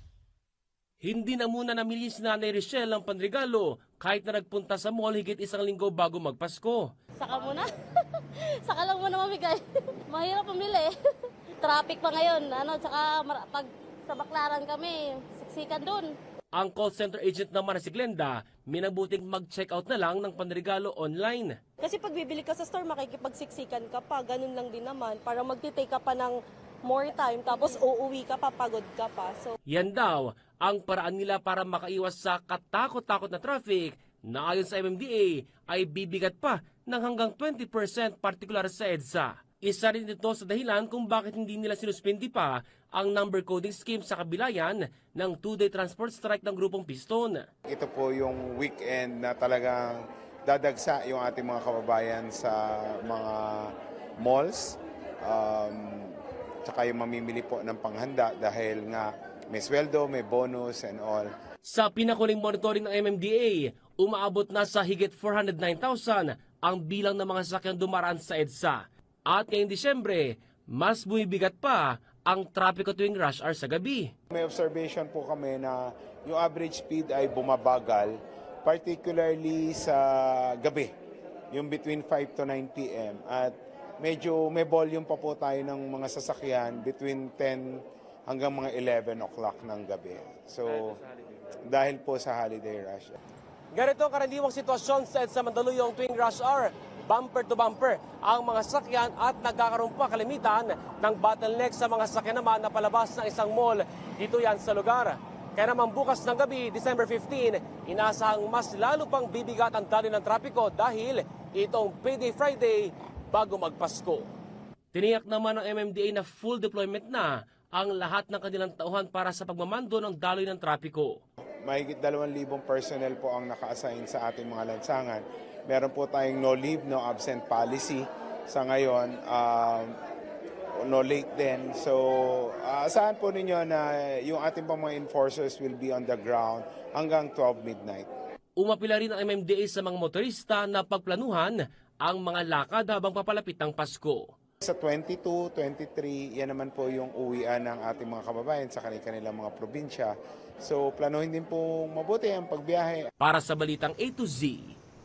Hindi na muna namili si Nanay Richelle ang panregalo kahit na nagpunta sa mall higit isang linggo bago magpasko. Saka muna. Saka lang muna mamigay. Mahirap pumili. Traffic pa ngayon. Ano, tsaka mar- pag sa Baklaran kami, siksikan dun. Ang call center agent naman na si Glenda, minabuting mag-check out na lang ng panregalo online. Kasi pag bibili ka sa store, makikipagsiksikan ka pa. Ganun lang din naman. Para magtitake ka pa ng more time, tapos uuwi ka pa, pagod ka pa. So, Yan daw ang paraan nila para makaiwas sa katakot-takot na traffic na ayon sa MMDA ay bibigat pa ng hanggang 20% partikular sa EDSA. Isa rin ito sa dahilan kung bakit hindi nila sinuspindi pa ang number coding scheme sa kabilayan ng two-day transport strike ng grupong Piston. Ito po yung weekend na talagang dadagsa yung ating mga kababayan sa mga malls. Um, tsaka yung mamimili po ng panghanda dahil nga may sweldo, may bonus and all. Sa pinakuling monitoring ng MMDA, umaabot na sa higit 409,000 ang bilang ng mga sakyang dumaraan sa EDSA. At ngayong Disyembre, mas bumibigat pa ang trapiko tuwing rush hour sa gabi. May observation po kami na yung average speed ay bumabagal, particularly sa gabi, yung between 5 to 9 p.m. At medyo may volume pa po tayo ng mga sasakyan between 10 hanggang mga 11 o'clock ng gabi. So, dahil po sa holiday rush. Ganito karaniwang sitwasyon sa EDSA Mandaluyong tuwing rush hour. Bumper to bumper ang mga sakyan at nagkakaroon pa kalimitan ng bottleneck sa mga sakyan naman na palabas ng isang mall dito yan sa lugar. Kaya naman bukas ng gabi, December 15, inaasahang mas lalo pang bibigat ang daloy ng trapiko dahil itong Payday Friday bago magpasko. Tiniyak naman ng MMDA na full deployment na ang lahat ng kanilang tauhan para sa pagmamando ng daloy ng trapiko. Mahigit 2,000 personnel po ang naka-assign sa ating mga lansangan. Meron po tayong no leave, no absent policy sa ngayon. Um, no late din. So, uh, asahan po ninyo na yung ating pang mga enforcers will be on the ground hanggang 12 midnight. Umapila rin ang MMDA sa mga motorista na pagplanuhan ang mga lakad habang papalapit ng Pasko. Sa 22, 23, yan naman po yung uwian ng ating mga kababayan sa kanilang mga probinsya. So, planuhin din po mabuti ang pagbiyahe. Para sa Balitang A to Z,